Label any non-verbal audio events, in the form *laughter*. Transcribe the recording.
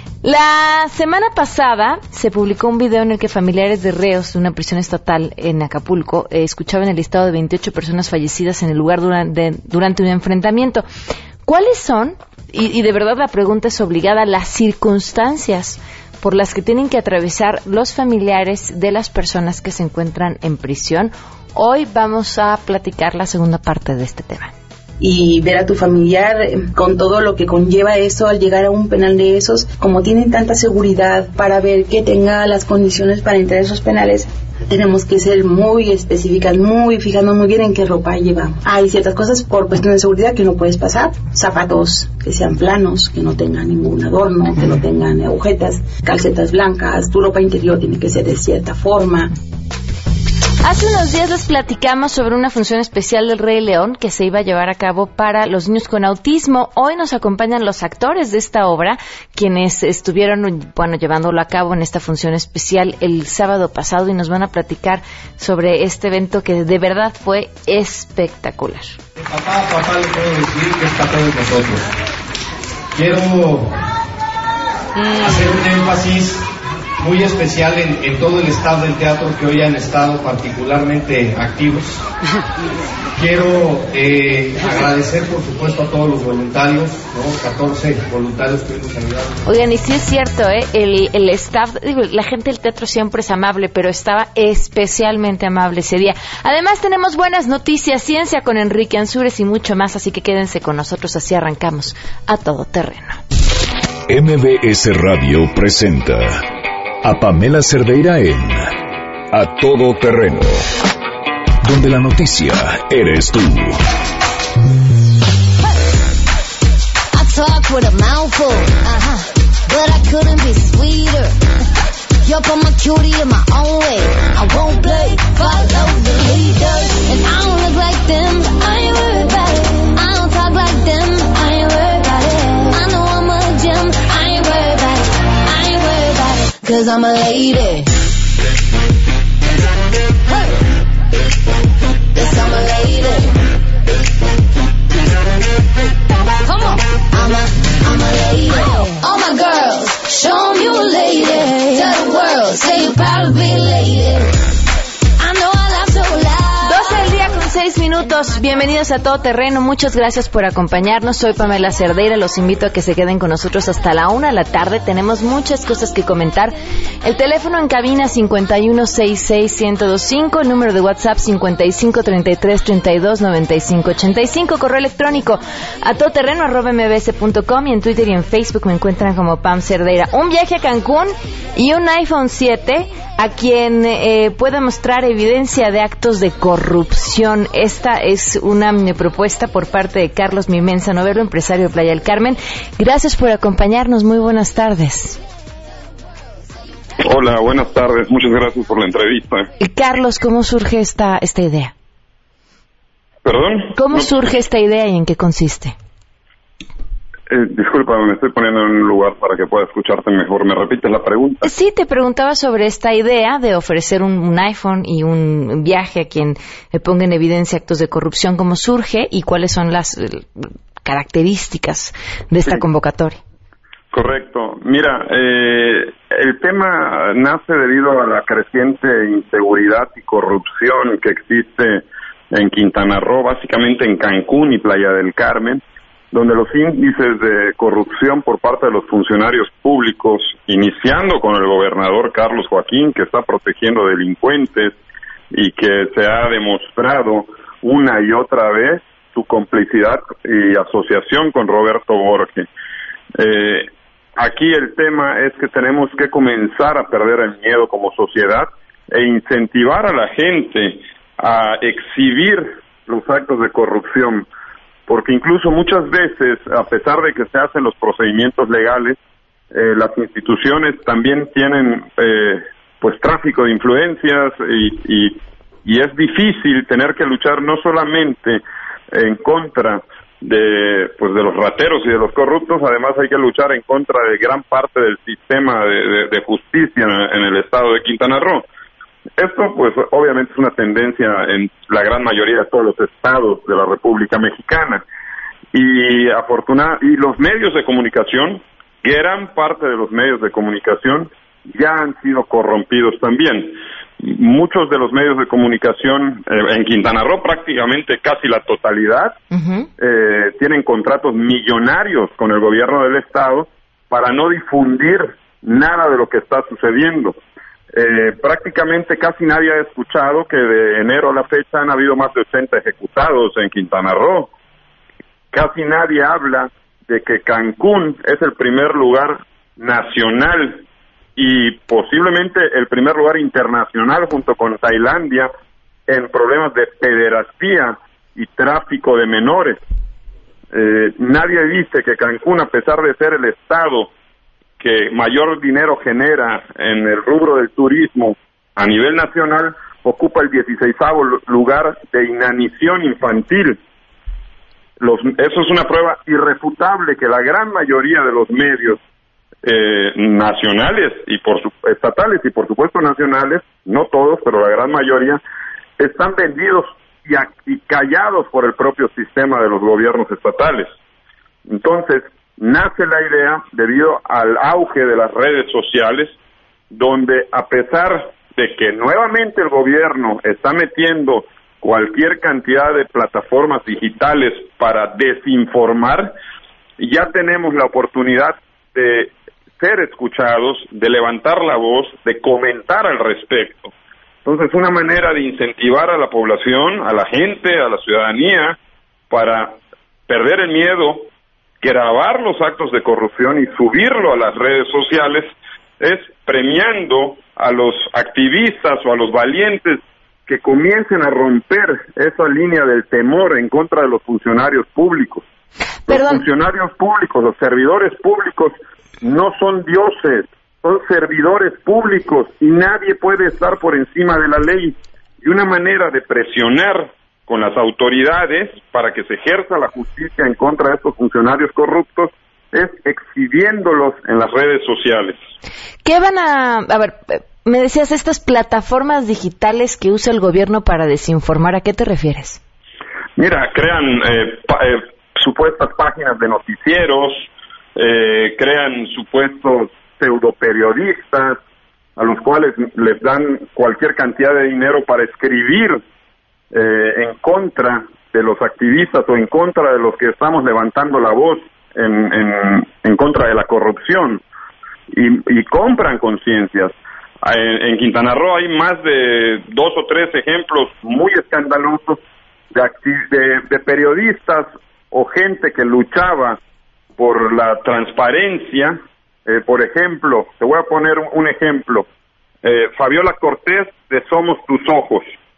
La semana pasada se publicó un video en el que familiares de reos de una prisión estatal en Acapulco eh, escuchaban el listado de 28 personas fallecidas en el lugar durante, durante un enfrentamiento. ¿Cuáles son, y, y de verdad la pregunta es obligada, las circunstancias por las que tienen que atravesar los familiares de las personas que se encuentran en prisión? Hoy vamos a platicar la segunda parte de este tema y ver a tu familiar con todo lo que conlleva eso al llegar a un penal de esos, como tienen tanta seguridad para ver que tenga las condiciones para entrar a esos penales, tenemos que ser muy específicas, muy fijando muy bien en qué ropa lleva. Hay ciertas cosas por cuestión de seguridad que no puedes pasar, zapatos que sean planos, que no tengan ningún adorno, que no tengan agujetas, calcetas blancas, tu ropa interior tiene que ser de cierta forma. Hace unos días les platicamos sobre una función especial del Rey León que se iba a llevar a cabo para los niños con autismo. Hoy nos acompañan los actores de esta obra, quienes estuvieron, bueno, llevándolo a cabo en esta función especial el sábado pasado y nos van a platicar sobre este evento que de verdad fue espectacular. Papá, papá, le puedo decir que está con nosotros. Quiero hacer un énfasis muy especial en, todo el staff del teatro que hoy han estado particularmente activos. Quiero eh, agradecer, por supuesto, a todos los voluntarios, ¿no? 14 voluntarios que hoy nos ayudaron. Oigan, y sí es cierto, ¿eh? el, el staff, digo, la gente del teatro siempre es amable, pero estaba especialmente amable ese día. Además, tenemos buenas noticias, ciencia con Enrique Ansures y mucho más, así que quédense con nosotros, así arrancamos a todo terreno. MBS Radio presenta a Pamela Cerdeira en A Todo Terreno, donde la noticia eres tú. I talk with a mouthful, uh-huh, but I couldn't be sweeter. *laughs* Yup, I'm a cutie in my own way. I won't play, follow the leader. And I don't look like them, I Cause I'm a lady. Hey. Yes, I'm a lady. Come on. I'm a, I'm a lady. All my girls, show 'em you a lady. Tell the world, say you're proud to be a lady. 6 minutos. Bienvenidos a Todo Terreno. Muchas gracias por acompañarnos. Soy Pamela Cerdeira. Los invito a que se queden con nosotros hasta la una de la tarde. Tenemos muchas cosas que comentar. El teléfono en cabina 5166125. El número de WhatsApp 5533329585. Correo electrónico a todoterreno arroba y en Twitter y en Facebook me encuentran como Pam Cerdeira. Un viaje a Cancún y un iPhone 7 a quien eh, pueda mostrar evidencia de actos de corrupción. Esta es una propuesta por parte de Carlos Mimensa Novelo, empresario de Playa del Carmen. Gracias por acompañarnos. Muy buenas tardes. Hola, buenas tardes. Muchas gracias por la entrevista. Y Carlos, ¿cómo surge esta, esta idea? ¿Perdón? ¿Cómo No, surge esta idea y en qué consiste? Eh, disculpa, me estoy poniendo en un lugar para que pueda escucharte mejor. ¿Me repites la pregunta? Sí, te preguntaba sobre esta idea de ofrecer un, un iPhone y un viaje a quien ponga en evidencia actos de corrupción, cómo surge y cuáles son las eh, características de esta Sí. convocatoria. Correcto. Mira, eh, el tema nace debido a la creciente inseguridad y corrupción que existe en Quintana Roo, básicamente en Cancún y Playa del Carmen, donde los índices de corrupción por parte de los funcionarios públicos, iniciando con el gobernador Carlos Joaquín, que está protegiendo delincuentes y que se ha demostrado una y otra vez su complicidad y asociación con Roberto Borges. Eh, aquí el tema es que tenemos que comenzar a perder el miedo como sociedad e incentivar a la gente a exhibir los actos de corrupción, porque incluso muchas veces, a pesar de que se hacen los procedimientos legales, eh, las instituciones también tienen eh, pues tráfico de influencias y, y, y es difícil tener que luchar no solamente en contra de pues de los rateros y de los corruptos además hay que luchar en contra de gran parte del sistema de, de- justicia en el estado de Quintana Roo esto pues obviamente es una tendencia en la gran mayoría de todos los estados de la República Mexicana y afortunada y los medios de comunicación, gran parte de los medios de comunicación ya han sido corrompidos también. Muchos de los medios de comunicación eh, en Quintana Roo, prácticamente casi la totalidad, eh, tienen contratos millonarios con el gobierno del estado para no difundir nada de lo que está sucediendo. Eh, prácticamente casi nadie ha escuchado que de enero a la fecha han habido más de 80 ejecutados en Quintana Roo. Casi nadie habla de que Cancún es el primer lugar nacional y posiblemente el primer lugar internacional junto con Tailandia en problemas de pederastía y tráfico de menores. Eh, nadie dice que Cancún, a pesar de ser el estado que mayor dinero genera en el rubro del turismo a nivel nacional, ocupa el 16 lugar de inanición infantil. Los, eso es una prueba irrefutable que la gran mayoría de los medios eh, nacionales y por estatales y por supuesto nacionales, no todos, pero la gran mayoría, están vendidos y, y callados por el propio sistema de los gobiernos estatales. Entonces, nace la idea debido al auge de las redes sociales, donde a pesar de que nuevamente el gobierno está metiendo cualquier cantidad de plataformas digitales para desinformar, ya tenemos la oportunidad de ser escuchados, de levantar la voz, de comentar al respecto. Entonces, una manera de incentivar a la población, a la gente, a la ciudadanía, para perder el miedo, grabar los actos de corrupción y subirlo a las redes sociales es premiando a los activistas o a los valientes que comiencen a romper esa línea del temor en contra de los funcionarios públicos. Los funcionarios públicos, los servidores públicos no son dioses, son servidores públicos y nadie puede estar por encima de la ley. Y una manera de presionar con las autoridades para que se ejerza la justicia en contra de estos funcionarios corruptos es exhibiéndolos en las redes sociales. ¿Qué van a, a ver, me decías estas plataformas digitales que usa el gobierno para desinformar, ¿a qué te refieres? Mira, crean eh, eh, supuestas páginas de noticieros, eh, crean supuestos pseudoperiodistas a los cuales les dan cualquier cantidad de dinero para escribir eh, en contra de los activistas o en contra de los que estamos levantando la voz en, en, contra de la corrupción y, compran conciencias. En, Quintana Roo hay más de dos o tres ejemplos muy escandalosos de, de, periodistas o gente que luchaba por la transparencia. Eh, por ejemplo, te voy a poner un, ejemplo. Eh, Fabiola Cortés de Somos Tus Ojos.